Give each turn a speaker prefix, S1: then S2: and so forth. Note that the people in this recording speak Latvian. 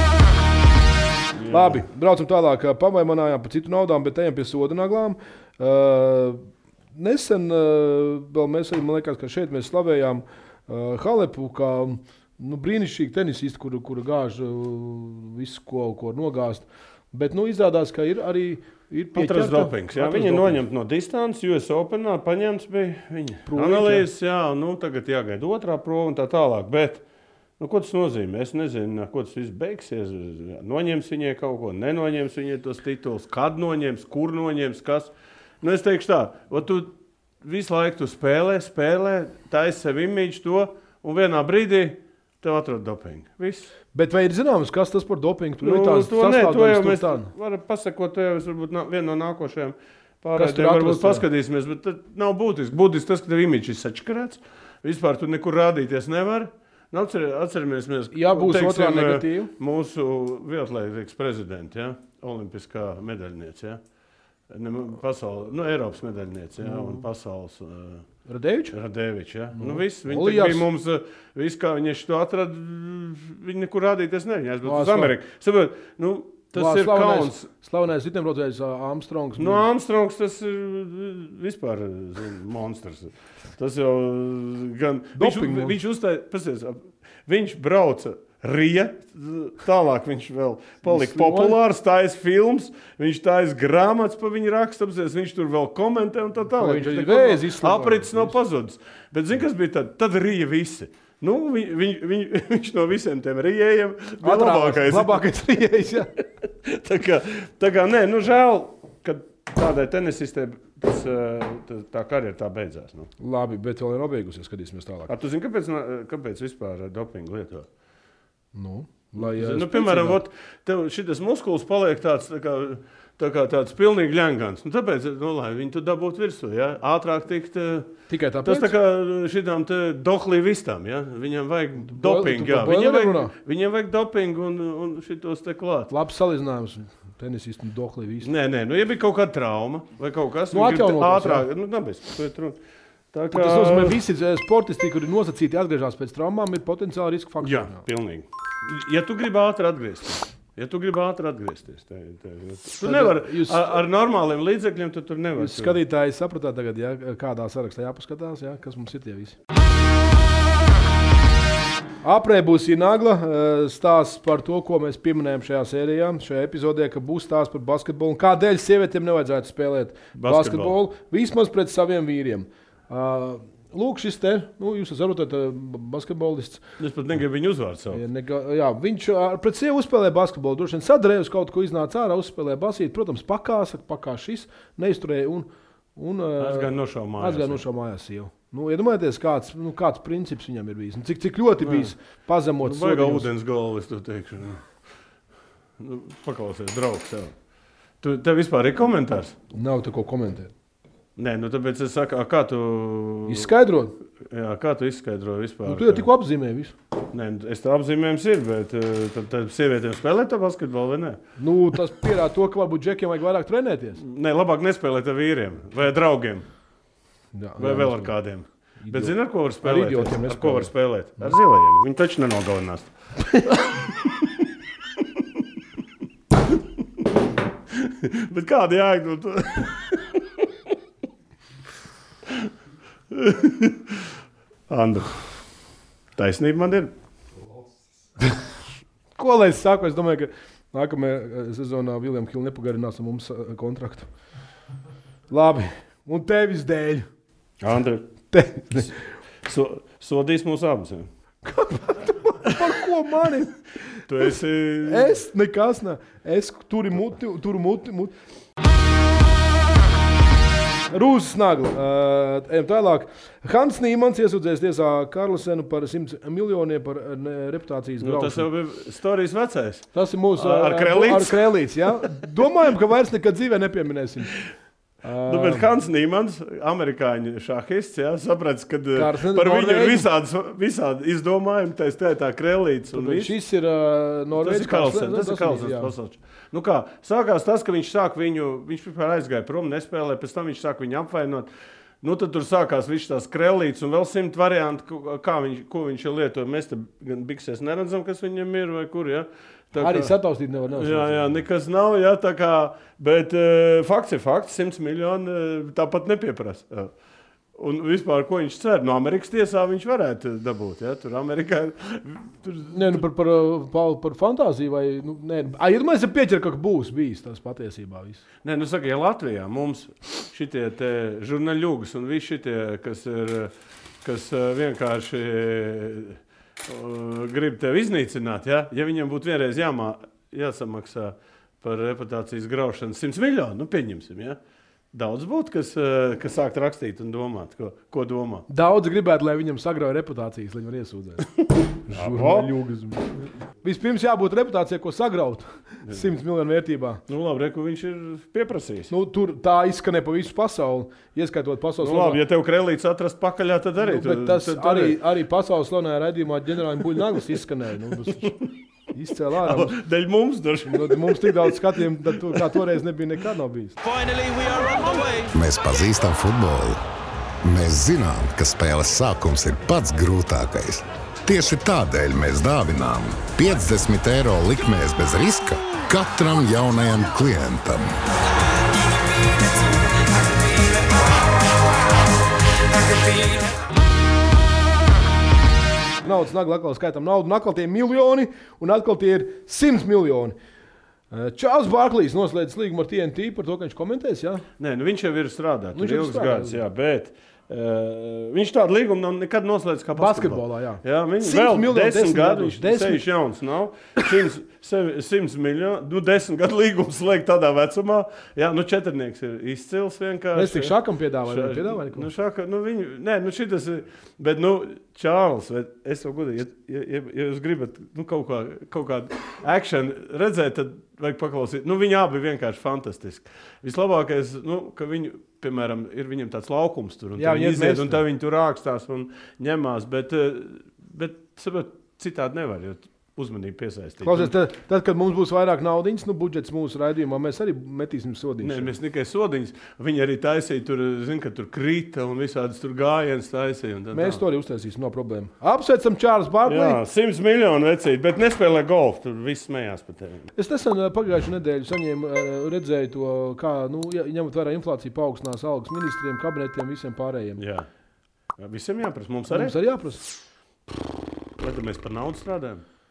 S1: Labi, braucam tālāk. Pamainījām par citu naudām, bet ejam pie soda naglām. Uh, nesen uh, vēl mēs arī, man liekas, ka šeit mēs slavējām uh, Halepu. Kā, Nu, brīnišķīgi tenisisti, kuru, kuru gāž uh, visu, ko, ko nogāzt. Bet nu, izrādās, ka ir arī ir
S2: Patras
S1: pieķerta-
S2: dopings. Jā,
S1: atrast
S2: viņa ir
S1: dopings.
S2: noņemta no distances, US Openā paņemts bija viņa
S1: Prūvīt,
S2: analīzes, jā, un nu, tagad jāgaida otrā prova un tā tālāk. Bet, nu, ko tas nozīmē? Es nezinu, ko tas viss beigsies. Noņems viņai kaut ko, nenoņems viņai tos titulus, kad noņems, kur noņems, kas. Nu, es teikšu tā, o, tu visu laiku tu spēlē, spēlē, taisa sev imīģi to, un vienā brīdī tev atrod dopingu. Viss.
S1: Bet vai ir zināms, kas tas par dopingu? Tur
S2: Nu,
S1: ir tās
S2: to, nē, to jau mēs
S1: tādā.
S2: varam pasakot. To jau es varbūt nā, vienu no nākošajiem
S1: Kas tur
S2: pārādēm varbūt
S1: atrasts, jā?
S2: paskatīsimies. Bet tad nav būtiski. Būtiski tas, ka tev imidžs ir sačkarēts. Vispār tu nekur rādīties nevari. Nu, atcer, atceramies, mēs,
S1: Ja būs otrā negatīva?
S2: Mūsu vietlaiks prezidents, ja? olimpiskā medaļniece. Ja? Ne, pasaules, nu, Eiropas medaļniece ja?
S1: Nu.
S2: mm. un pasaules. Uh,
S1: Radēvičs?
S2: Radēvičs. Ja? Nu, viss, viņa
S1: Olijas.
S2: Olijas. bija mums, eh, viss, kā viņa to atrada, viņa nekur rādīties nevienās, bet uz
S1: Vāslav-
S2: Ameriku. Saprot, nu, tas Vā, ir kauns.
S1: Slavenais riteņbraucējs ā, Armstrongs.
S2: Nu,
S1: bija.
S2: Armstrongs tas ir eh, vispār eh, zini, monstrs. Tas jau eh, gan viņš,
S1: Doping monstrs.
S2: viņš uzstāja, pasies, viņš brauca. Rija, tālāk viņš vēl palika
S1: Viņš
S2: populārs, taisa filmas, viņš taisa grāmatas par viņu rakstāpsies, viņš tur vēl komentē un tā tālāk.
S1: Viņš arī
S2: nekad nav-
S1: vēzi izsludināja.
S2: Aprits nav pazudis. Bet zini, kas bija tad? Tad rija visi. Nu, viņ, viņ, viņ, viņš no visiem tiem rījējiem bija
S1: Atrāvās.
S2: labākais.
S1: Labākais rīējs, jā.
S2: Tā kā, tā kā nē, nu žēl, ka tādai tenisistē tas, eh, tā, tā karjera tā beidzās. Nu.
S1: Labi, bet vēl ir nobeigusies, skatīsimies tālāk.
S2: Ar, tu zini, kāpēc, na- kāpēc vispār eh, dopingu lietot?
S1: Nu, lai, ā,
S2: Nu,
S1: spēcīgāk.
S2: piemēram, ot, tev šis muskulis paliek tāds. Tā kā, Tā kā tāds pilnīgi ļaungans. Nu, tāpēc, nu, lai viņi tur dabūtu virsū, ja? ātrāk tikt. eh,
S1: tikai
S2: Tas
S1: tāpēc,
S2: tā kā šīm dohlīvistām, ja? viņam vajag dopingu.
S1: tu
S2: jā.
S1: par boileru
S2: Viņam vajag,
S1: runā?
S2: viņam vajag dopingu un, un šitos te klāt.
S1: labs salīdzinājums tenisistu un dohli visu.
S2: Nē, nē, nu, ja bija kaut kāda trauma vai kaut kas
S1: Nu,
S2: viņi grib
S1: atjaunoties,
S2: ātrāk, nu, dabis, ko ir runa. Tā kā
S1: Tas nozīmē, ka visi ā, sportisti, kuri nosacīti atgriežas pēc traumām, ir potenciāli riska faktori.
S2: Jā, pilnīgi. Ja tu gribi ātri atgriezties, ja tu gribi ātri atgriezties, tad tu
S1: Tad uh,
S2: nevari jūs...
S1: jūs-
S2: ar, ar normāliem līdzekļiem, tad tur nevar.
S1: Jūs skatītāji sapratāt, tagad, ja, kādā sarakstā jāpaskatās, ja, kas mums ir tie visi. Aprē būs īnagla eh, stāsts par to, ko mēs pieminējām šajā sērijā, šajā epizodē, ka būs stāsts par basketbolu un kādēļ sievietēm nevajadzētu spēlēt basketbolu,
S2: Basketbolu.
S1: basketbolu vismaz pret saviem vīriem. Uh, lūk, šis te, nu, jūs esat rotēt, basketbolists.
S2: Es pat negribu viņu uzvārdu savu.
S1: Ja Nega, jā, viņš ar- pret sevi uzspēlēja basketbolu. Droši vien sadarījās kaut ko iznāca ārā, uzspēlēja basīt. Protams, pakāsa, pakāsa šis neizturēja un, un ā,
S2: Es gan nošaubu mājās.
S1: aizgāja no šā mājās jau. Nu, Iedomājieties, kāds, nu, kāds princips viņam ir bijis. Nu, Cik, cik ļoti bijis pazemots.
S2: Vai kā
S1: sodījums.
S2: Nu, ūdens galva, es to teikšu. Nu. Nu, paklausies, draugs. Tev. Tu, tev vispār ir komentārs?
S1: Nav tā ko komentēt.
S2: Nē, nu tāpēc es saku, ā, kā tu,
S1: Izskaidrot,
S2: jā, kā tu izskaidro vispār?
S1: nu, tu jau
S2: ka-
S1: tikko apzīmēji visu.
S2: Nē, nu, es tam apzīmējums ir, bet eh, tad, tad sievietēm spēlē to basketbolu vai nē?
S1: Nu, tas pierāda to, ka varbūt džekiem vajag vairāk trenēties.
S2: Nē, labāk nespēlēt ar vīriem, vai ar draugiem,
S1: Jā,
S2: vai
S1: jā,
S2: vēl ar kādiem. Bet
S1: Idioti.
S2: zini, ar ko var spēlēt?
S1: idiotiem
S2: ar
S1: nespēlē.
S2: ko var spēlēt? Ar zilajiem. Viņi taču nenogalinās. Bet kāda jēga? no tā? Andru, taisnība man ir.
S1: Ko lai es saku? Es domāju, ka nākamajā eh, sezonā Viljams Hilde nepagarinās ar mums eh, kontraktu. Labi, un tevis dēļ.
S2: Andru,
S1: Tevis dēļ.
S2: so, sodīs mūs abus. ja?
S1: Par ko man ir?
S2: Tu esi.
S1: Es nekas ne. Es tur muti, tur muti, muti. Rūzas nagla. Uh, ejam tālāk. Hans Nīmans iesūdzēs tiesā Karlsenu par 100 miljoniem par eh, ne- reputācijas
S2: Nu, tas jau
S1: graušanu.
S2: bija stāstījis vecais.
S1: Tas ir mūsu
S2: Ar
S1: eh,
S2: krēlītes?
S1: Ar krēlītes, jā. Domājam, ka vairs nekad dzīvē nepieminēsim.
S2: Nu,
S1: Ah.
S2: bet Hans Nīmans, amerikāņu šahists, jā, saprata, ka eh,
S1: Karlsen,
S2: par viņu ir
S1: Norvēģi.
S2: visādas, visādi izdomājumi, tā skaitā krēlītes un
S1: Bet
S2: viss.
S1: Šis ir uh,
S2: Tas
S1: Norvēģis.
S2: ir Kalsons. Tas ir Kalsons pasaules. Nu kā, sākās tas, ka viņš sāk viņu, viņš vispār aizgāja prom, nespēlēja, pēc tam viņš sāk viņu apvainot. Nu, tad tur sākās viss tās krēlītes un vēl simt variantu, ko- kā viņš, ko viņš ir lietojis. Mēs te gan biksēs neredzam, kas viņam ir vai kur. Ja? Tā
S1: Arī
S2: kā-
S1: sataustīt nevar. nevar
S2: Jā, jā,
S1: sataustīt.
S2: nekas nav. Jā, tā kā, bet uh, fakts ir fakts. 100 miljoni uh, tāpat nepieprasa. Jā. Un vispār, ko viņš cer? No Amerikas tiesā viņš varētu dabūt. Jā, tur Amerikā tur
S1: Nē, nu par, par, uh, par, par fantāziju vai. Nu, nē, nu, ai, iedomājieties, ja pieķer, ka būs bijis tas patiesībā. Viss.
S2: Nē, nu saka, ja Latvijā mums šitie te žurnāļūgas un visi šitie, kas ir, kas eh, vienkārši eh, grib tevi iznīcināt, ja, ja viņiem būtu vienreiz jāmā, jāsamaksā par reputācijas graušanu 100 miljonu, nu pieņemsim, ja. Daudz būtu, kas, eh, kas sākt rakstīt un domāt, ko, ko domā.
S1: Daudz gribētu, lai viņam sagrauj reputācijas, lai viņu var iesūdzēt. Žurnāļūgas. Vispirms jābūt reputācijai, ko sagraut 100 miljonu vērtībā.
S2: Nu labi, re, ko viņš ir pieprasījis. Nu,
S1: Nu, tur tā izskanē pa visu pasauli, ieskaitot pasaules
S2: nu, labi, ja tev krellīts atrast pakaļā, tad arī.
S1: Nu, bet
S2: tu-
S1: tas
S2: tad- tad
S1: arī, arī pasaules slavenā raidījumā ģenerālim Buļbuļsaktas izskanēja. Nu, tas izcēlā ārā.
S2: arī. Daļ mums daži.
S1: Nu, Mums tik daudz skatījumu, tad to, kā toreiz nebija nekad nav bijis.
S3: Finally, we are on the way.
S4: Mēs pazīstam futbolu. Mēs zinām, ka spēles sākums ir pats grūtākais. Tieši tādēļ mēs dāvinām 50 eiro likmēs bez riska katram jaunajam klientam.
S1: Naudas nagla atkal skaitām naudu, un atkal tie ir miljoni, un atkal tie ir simts miljoni. Eh, Čārls Barklīs noslēdz līgumu ar TNT par to, ka viņš komentēs. Ja?
S2: Nē, nu viņš jau ir strādājis.
S1: Viņš
S2: Viņš
S1: ir
S2: ir ilgs
S1: strādājis.
S2: gads, jā, bet uh, viņš tādu līgumu nav nekad noslēdzis kā basketbolā.
S1: Basketbolā, jā.
S2: jā viņš
S1: 100
S2: vēl
S1: miljonu,
S2: 10
S1: 10 gadu,
S2: gadu, viņš
S1: desmit.
S2: sevišķi jauns nav. 100, sevi- 100 miljonu, nu 10 gadu līgums slēgt tādā vecumā. Jā, nu četrnieks ir izcils vienkārši.
S1: Es tikai šākam piedāvāju, vai piedāvāju
S2: nu,
S1: neko?
S2: šāka, nu viņu, nē, nu šitas ir, bet, nu, Čārlis, vai es jau gudīgi, ja, ja, ja jūs gribat nu, kaut, kā, kaut kādu akciju redzēt, tad vajag paklausīt. Nu, viņi abi vienkārši fantastiski. Vislabākais, nu, ka viņi, piemēram, ir viņam tāds laukums tur, un
S1: Jā,
S2: Jā,
S1: viņi
S2: viņi
S1: ir
S2: iziet,
S1: meistari.
S2: un tā viņi tur rākstās un ņemās, bet, eh, bet saprat, citādi nevar, jo uzmanību piesaistīt.
S1: Klausies, tad, tad, kad mums būs vairāk naudas, nu, budžets mūsu raidījumā, mēs arī metīsim
S2: Nē,
S1: sodīšanu.
S2: mēs tikai sodiņus. Viņi arī taisīja, tur, zin, ka tur krita un visādas tur gājienas taisīja. un tā
S1: Mēs
S2: tā.
S1: to arī uztaisīsim, no problēmas. Apsveicam Čārlis Barklīs!
S2: Jā, 100 miljonu vecīt, bet nespēlē golfu. Tur viss smējās par tevi.
S1: Es nesen eh, pagājušajā nedēļā saņēmu, eh, redzēju to, kā, nu, ja- ņemot vērā inflāciju, paaugstinās algas ministriem, kabinetiem, visiem pārējiem.
S2: Jā. Jā, Visiem jāprasa. Mums
S1: Arī?
S2: arī
S1: Mums arī jāprasa.
S2: ir. Mēs par naudu strādājam.